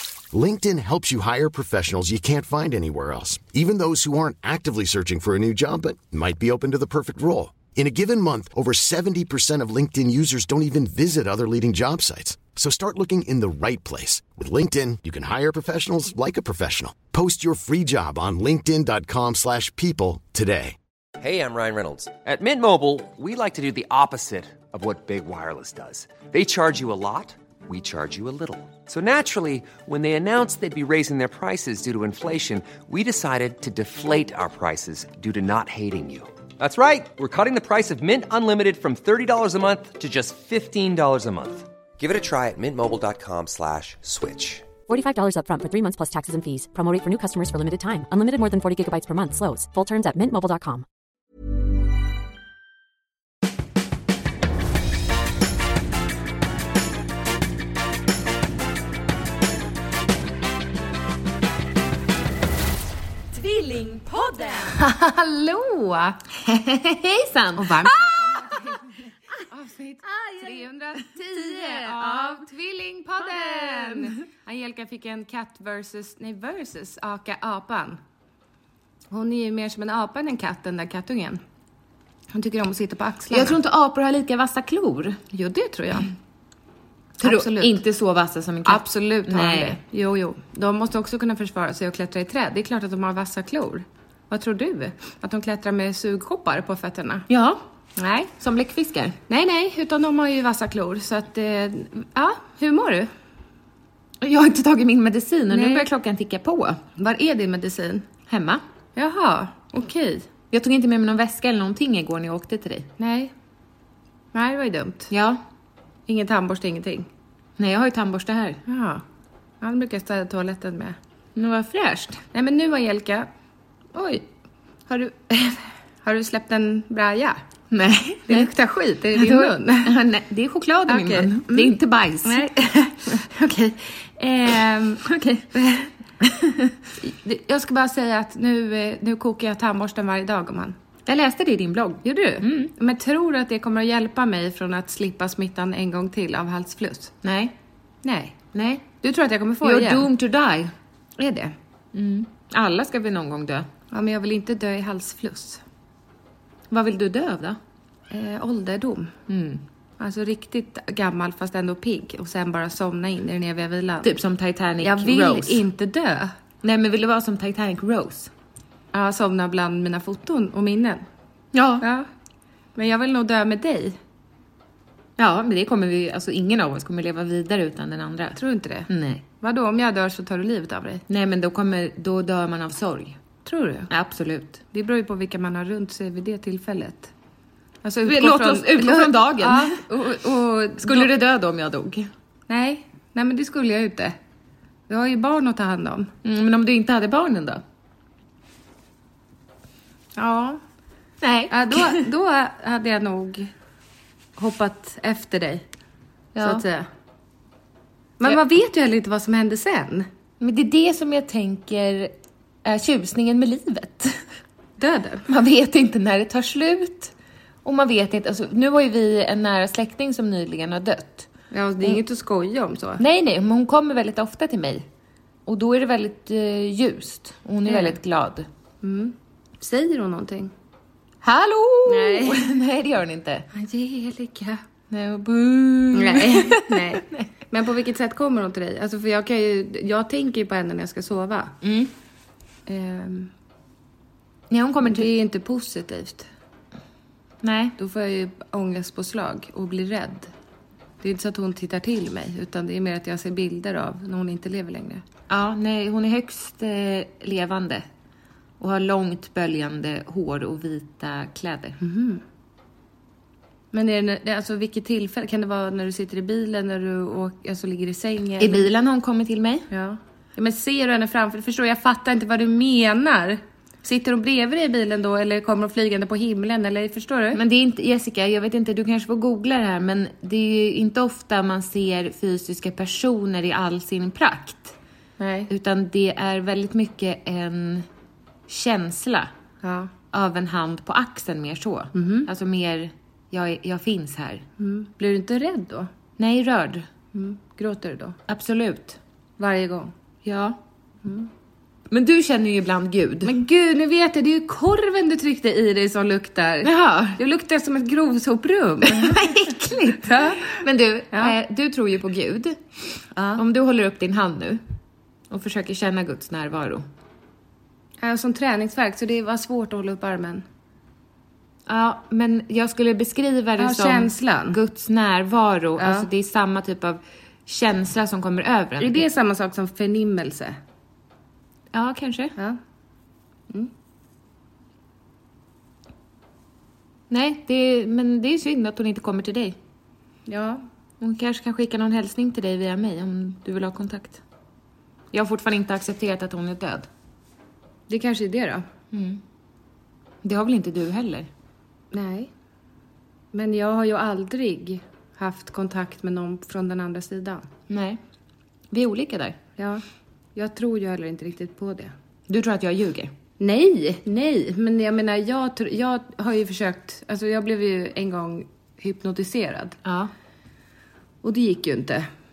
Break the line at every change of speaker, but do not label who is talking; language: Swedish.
LinkedIn helps you hire professionals you can't find anywhere else, even those who aren't actively searching for a new job but might be open to the perfect role. In a given month, over 70% of LinkedIn users don't even visit other leading job sites. So start looking in the right place. With LinkedIn, you can hire professionals like a professional. Post your free job on linkedin.com/people slash people today.
Hey, I'm Ryan Reynolds. At Mint Mobile, we like to do the opposite of what Big Wireless does. They charge you a lot, we charge you a little. So naturally, when they announced they'd be raising their prices due to inflation, we decided to deflate our prices due to not hating you. That's right. We're cutting the price of Mint Unlimited from $30 a month to just $15 a month. Give it a try at mintmobile.com slash switch.
$45 upfront for three months plus taxes and fees. Promo rate for new customers for limited time. Unlimited more than 40 gigabytes per month. Slows. Full terms at mintmobile.com.
Tvillingpodden!
Hallå! Ah!
Hejsan!
Och varmt avsnitt
Aj, aj,
310 av Tvillingpodden! Angelica fick en katt versus, nej versus aka apan. Hon är ju mer som en apa än en katt, den där kattungen. Hon tycker om att sitta på axlarna.
Jag tror inte apor har lika vassa klor.
Jo, det tror jag.
Tror du
Absolut.
Inte så vassa som en katt.
Absolut har de det.
Nej.
Jo, jo. De måste också kunna försvara sig och klättra i träd. Det är klart att de har vassa klor. Vad tror du? Att de klättrar med sugkoppar på fötterna?
Ja,
Nej,
som bläckfiskar.
Nej, nej, utan de har ju vassa klor. Så att, eh, ja, hur mår du?
Jag har inte tagit min medicin och
Nej.
nu börjar klockan ticka på.
Var är din medicin?
Hemma.
Jaha, okej.
Jag tog inte med mig någon väska eller någonting igår när jag åkte till dig.
Nej. Nej, det var ju dumt.
Ja.
Ingen tandborste, ingenting.
Nej, jag har ju tandborste här.
Jaha. Han brukar jag städa toaletten med.
Men vad fräscht.
Nej, men nu Angelica. Oj. Har du, har du släppt en braja?
Nej.
Det luktar skit i din
Då-
mun.
Nej, det är choklad i min
Okej.
mun. Det är inte bajs.
Nej. Okej. Ehm,
Okej.
det- jag ska bara säga att nu, eh, nu kokar jag tandborsten varje dag om han.
Jag läste det i din blogg.
Gjorde du? Mm. Men tror du att det kommer att hjälpa mig från att slippa smittan en gång till av halsfluss?
Nej.
Nej.
Nej.
Du tror att jag kommer få det
You're
igen?
doomed to die.
Är det?
Alla ska vi någon gång dö.
Ja, men jag vill inte dö i halsfluss.
Vad vill du dö av då? Mm.
Eh, ålderdom. Alltså riktigt gammal fast ändå pigg och sen bara somna in i den eviga vilan.
Typ som Titanic
jag vill
Rose.
inte dö.
Nej men vill du vara som Titanic Rose?
Ja, somna bland mina foton och minnen.
Ja.
Ja. Men jag vill nog dö med dig.
Ja, men det kommer vi alltså ingen av oss kommer leva vidare utan den andra. Mm.
Tror du inte det?
Nej.
Vadå, om jag dör så tar du livet av dig?
Nej men då kommer, då dör man av sorg.
Tror du?
Absolut.
Det beror ju på vilka man har runt sig vid det tillfället. Alltså,
Vi-
utgå
låt oss utgå från dagen.
Ja, och, och,
Skulle
då-
du dö då om jag dog?
Nej, nej men det skulle jag ju inte. Vi har ju barn att ta hand om.
Mm, men om du inte hade barnen då?
Ja.
Nej.
ja då, då hade jag nog hoppat efter dig,
Ja.
så att säga. Men
Ja.
man vet ju heller inte vad som hände sen.
Men det är det som jag tänker är tjusningen med livet.
Döden.
Man vet inte när det tar slut. Och man vet inte, alltså, nu har ju vi en nära släkting som nyligen har dött.
Ja, det är inget att skoja om så.
Nej, nej, men hon kommer väldigt ofta till mig. Och då är det väldigt eh, ljust. Och hon är
Mm.
väldigt glad.
Säger hon någonting?
Hallå!
Nej.
nej, det gör hon inte.
Angelica.
Nej, och boo.
Nej, nej. Men på vilket sätt kommer hon till dig? Alltså för jag, kan ju, jag tänker ju på henne när jag ska sova. Ehm,
Nej, Mm. hon kommer
men det
till...
är ju inte positivt.
Nej.
Då får jag ju ångestpåslag och blir rädd. Det är inte så att hon tittar till mig, utan det är mer att jag ser bilder av när hon inte lever längre.
Ja, nej, hon är högst eh, levande. Och har långt böljande hår och vita kläder.
Mm. Men är det, det- alltså vilket tillfälle? Kan det vara när du sitter i bilen, när du åker, alltså ligger i sängen?
I bilen har hon kommit till mig.
Ja. ja. Men ser du henne framför dig? Förstår, jag fattar inte vad du menar. Sitter hon bredvid dig i bilen då, eller kommer hon flygande på himlen, eller förstår du?
Men det är inte, Jessica, jag vet inte, du kanske får googla det här, men det är ju inte ofta man ser fysiska personer i all sin prakt.
Nej.
Utan det är väldigt mycket en känsla
Ja.
av en hand på axeln mer så. Alltså mer, jag, är- jag finns här.
Mm. Blir du inte rädd då? Mm.
Nej, rörd.
Gråter du då?
Absolut.
Varje gång?
Ja. Men du känner ju ibland Gud.
Men gud, nu vet jag. Det är ju korven du tryckte i dig som luktar.
Jaha.
Det luktar som ett grovsoprum.
Äckligt!
Ja.
Men du,
Ja.
eh, du tror ju på Gud. Om du håller upp din hand nu och försöker känna Guds närvaro.
Jag har som träningsvärk så det var svårt att hålla upp armen.
Ja, men jag skulle beskriva det
Ja,
som
känslan.
Guds närvaro. Alltså det är samma typ av känsla som kommer över en.
Är det samma sak som förnimmelse?
Ja, kanske.
Ja.
Nej, det är, men det är synd att hon inte kommer till dig.
Ja.
Hon kanske kan skicka någon hälsning till dig via mig om du vill ha kontakt. Jag har fortfarande inte accepterat att hon är död.
Det kanske är det då?
Det har väl inte du heller?
Nej. Men jag har ju aldrig haft kontakt med någon från den andra sidan.
Nej. Vi är olika där.
Ja. Jag tror ju heller inte riktigt på det.
Du tror att jag ljuger?
Nej, nej, men jag menar jag, tr- jag har ju försökt, alltså jag blev ju en gång hypnotiserad
Ja.
och det gick ju inte